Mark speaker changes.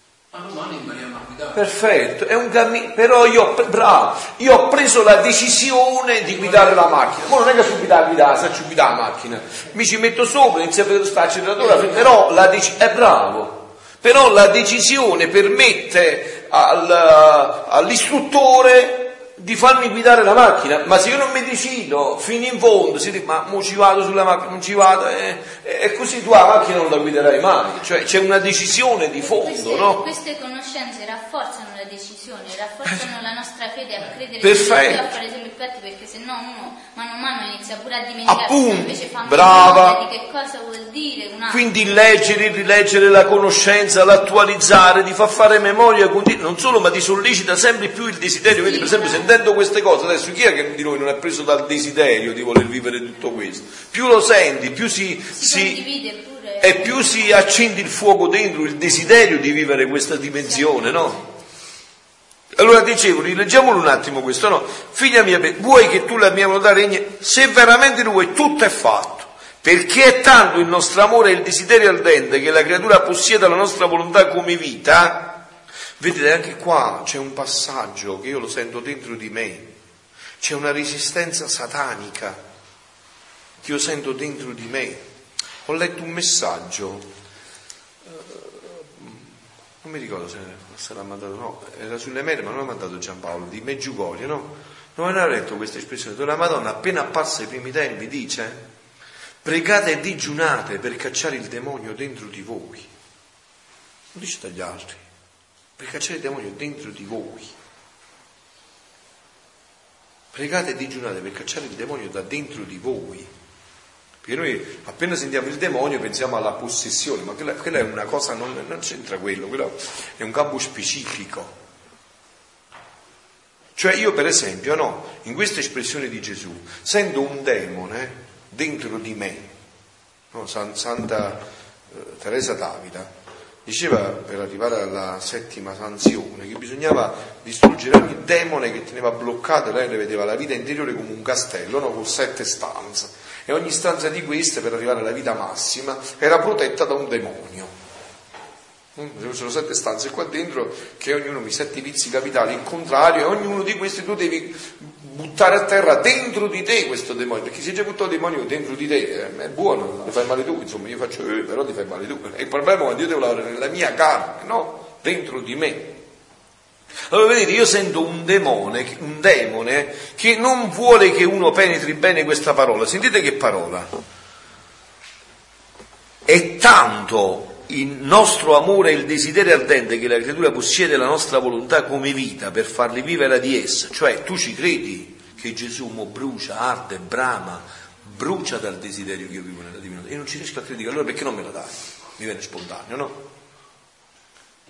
Speaker 1: Ma domani impariamo a guidare.
Speaker 2: Perfetto, è un cammino, però io, bravo, io ho preso la decisione di guidare la macchina. Ma non è che subito a guidare, faccio guidare la macchina. Mi ci metto sopra, inizio a vedere sta acceleratore, però la dec- è bravo. Però la decisione permette al- all'istruttore di farmi guidare la macchina, ma se io non mi decido fino in fondo, si dice ma mo ci vado sulla macchina, non ci vado, e, e così tu la macchina non la guiderai mai, cioè c'è una decisione di fondo,
Speaker 3: Queste,
Speaker 2: no?
Speaker 3: queste conoscenze rafforzano la decisione, rafforzano la nostra fede a credere
Speaker 2: Perfetto.
Speaker 3: in a fare sempre fatti perché se no uno mano a mano inizia pure a dimenticare
Speaker 2: Appunto,
Speaker 3: invece fa
Speaker 2: brava.
Speaker 3: di che cosa vuol dire un attimo.
Speaker 2: Quindi leggere, rileggere la conoscenza, l'attualizzare, ti fa fare memoria continua, non solo, ma ti sollecita sempre più il desiderio. Vedi, per esempio, sentendo queste cose, adesso chi è che di noi non è preso dal desiderio di voler vivere tutto questo? Più lo senti, più si,
Speaker 3: si,
Speaker 2: si-
Speaker 3: pure
Speaker 2: e più si accende il fuoco dentro, il desiderio di vivere questa dimensione, no? Allora dicevo, rileggiamolo un attimo questo, no? Figlia mia, vuoi che tu la mia volontà regni? Se veramente lo vuoi, tutto è fatto. Perché è tanto il nostro amore e il desiderio ardente che la creatura possieda la nostra volontà come vita. Vedete, anche qua c'è un passaggio che io lo sento dentro di me. C'è una resistenza satanica che io sento dentro di me. Ho letto un messaggio, eh, non mi ricordo se l'ha mandato, no, era sulle mail, ma non l'ha mandato Giampaolo, di Meggiugorio, no? Non aveva letto questa espressione, dove la Madonna appena apparsa ai primi tempi dice pregate e digiunate per cacciare il demonio dentro di voi. Non dice dagli altri, per cacciare il demonio dentro di voi. Pregate e digiunate per cacciare il demonio da dentro di voi. Perché noi appena sentiamo il demonio pensiamo alla possessione, ma quella, quella è una cosa, non, non c'entra quello, quello è un campo specifico. Cioè io per esempio, no, in questa espressione di Gesù, sento un demone dentro di me, no, Santa eh, Teresa Davida, diceva per arrivare alla settima sanzione che bisognava distruggere ogni demone che teneva bloccato, lei le vedeva la vita interiore come un castello, no, con sette stanze e ogni stanza di queste per arrivare alla vita massima era protetta da un demonio. Ci sono sette stanze qua dentro che ognuno mi sette vizi capitali in contrario e ognuno di questi tu devi buttare a terra dentro di te questo demonio, perché se già buttato il demonio dentro di te eh, è buono, ti fai male tu, insomma io faccio, eh, però ti fai male tu. E il problema è quando io devo lavorare nella mia carne, no? Dentro di me. Allora vedete, io sento un demone, un demone che non vuole che uno penetri bene questa parola. Sentite che parola. È tanto il nostro amore e il desiderio ardente che la creatura possiede la nostra volontà come vita per farli vivere di essa. Cioè, tu ci credi che Gesù mo brucia, arde, brama, brucia dal desiderio che io vivo nella divinità. E non ci riesco a credere, allora perché non me la dai? Mi viene spontaneo, no?